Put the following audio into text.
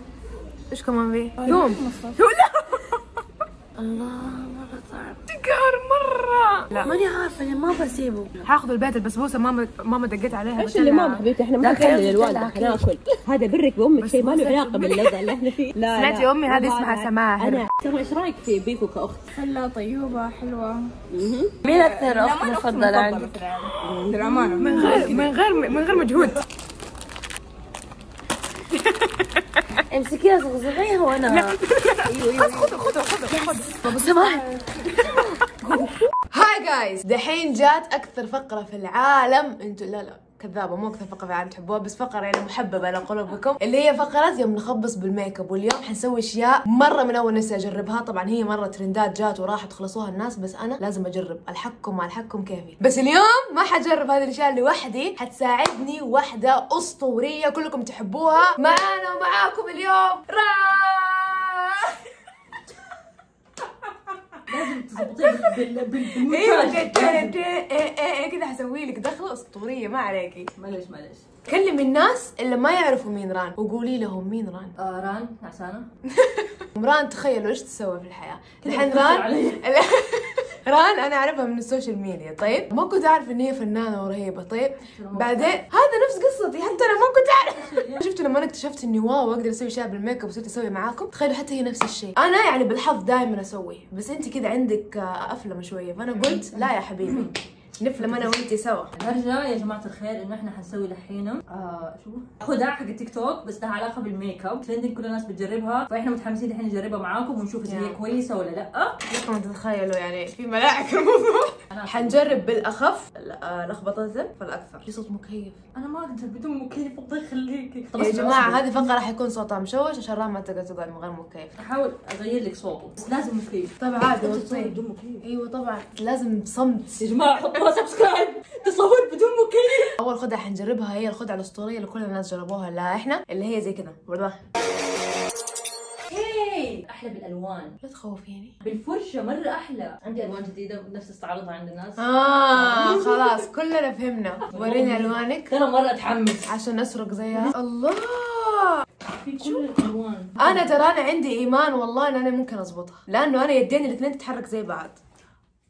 إيش كمان في؟ ثوم ثوم لا. الله مرة طعم تقهر مرة. لا. ماني عارفة ليه ما بسيبه. حاخذ البيت البسبوسه ماما ماما دقيت عليها إيش اللي ماما حبيبتي إحنا ما نخلي يوم للوالده طلع حناكل هذا برك بأمك شيء ما له علاقة باللذة اللي إحنا فيه. لا سمعتي لا. أمي؟ هذه اسمها. سماهر. أنا ترى إيش رأيك في بيكو كاخت؟ خلها طيوبة حلوة. مين أكثر أخت مفضلة عندك؟ للأمانة من غير من غير من غير مجهود. امسكيها صغصغيها وأنا خذوا خذوا خذوا سماح هاي جايز دحين جات أكثر فقرة في العالم. أنتوا لا لا. كذابة مو أكثر فقرة في العالم تحبوها بس فقرة يعني محببة لقلوبكم اللي هي فقره يوم نخبص بالميك اب واليوم حنسوي أشياء مرة من أول نفسي أجربها. طبعا هي مرة ترندات جات وراحت خلصوها الناس بس أنا لازم أجرب. ألحقكم ألحقكم كيفي. بس اليوم ما حجرب هذه الأشياء لوحدي. حتساعدني واحدة أسطورية كلكم تحبوها. معانا ومعاكم اليوم راح أيوه جد- جد- إيه- إيه- إيه كذا حسوي لك. دخله اسطوريه ما عليكي. معلش معلش. كلمي الناس اللي ما يعرفوا مين ران وقولي لهم مين ران. آه ران نعسانة ران تخيلوا إيش تسوي في الحياة. الحين ران ران أنا أعرفها من السوشيال ميديا طيب؟ ما كنت أعرف إن هي فنانة ورهيبة طيب؟ بعدين هذا نفس قصتي حتى أنا ما كنت أعرف. شفتوا لما أنا اكتشفت إني واو أقدر أسوي اشياء بالميك أب وصرت أسوي معاكم؟ تخيلوا حتى هي نفس الشيء. أنا يعني بالحظ دائما أسوي بس أنت كذا عندك آه، افلم شوية فأنا قلت لا يا حبيبي. نفلم أنا وانت سوا. نرجع يا جماعة الخير انه إحنا حنسوي دحين آه شو؟ خداع حق التيك توك بس لها علاقة بالميك اب. ترندنج كل الناس بتجربها. فاحنا متحمسين دحين نجربها معاكم ونشوف إذا هي يا. كويسة ولا لأ. لكم تتخيلوا يعني في ملاعب. الموضوع حنجرب بالأخف. آه، لخبطة فالأكثر. في صوت مكيف. أنا ما أقدر بدون مكيف الله يخليكي طب يا جماعة. هذه فقرة راح يكون صوتها مشوش عشان رام ما تقدر تقعد من غير مكيف. أحاول أغير لك صوته بس لازم مكيف. طيب عادي. بدون مكيف. أيوه طبعا. لازم صمت. يا جماعة حطوها سبسكرايب تصور بدون مكيف أول خدعة حنجربها هي الخدعة الأسطورية اللي كل الناس جربوها لا إحنا اللي هي زي كذا والله هي أحلى بالألوان. لا تخوفيني بالفرشة مرة أحلى. عندي ألوان جديدة نفس استعرضها عند الناس. آه خلاص كلنا فهمنا. وريني ألوانك. ترى مرة أتحمس. عشان نسرق زيها. الله! في كل الألوان. أنا ترى أنا عندي إيمان والله إن أنا ممكن اضبطها لأنه أنا يدين الاثنين تتحرك زي بعض.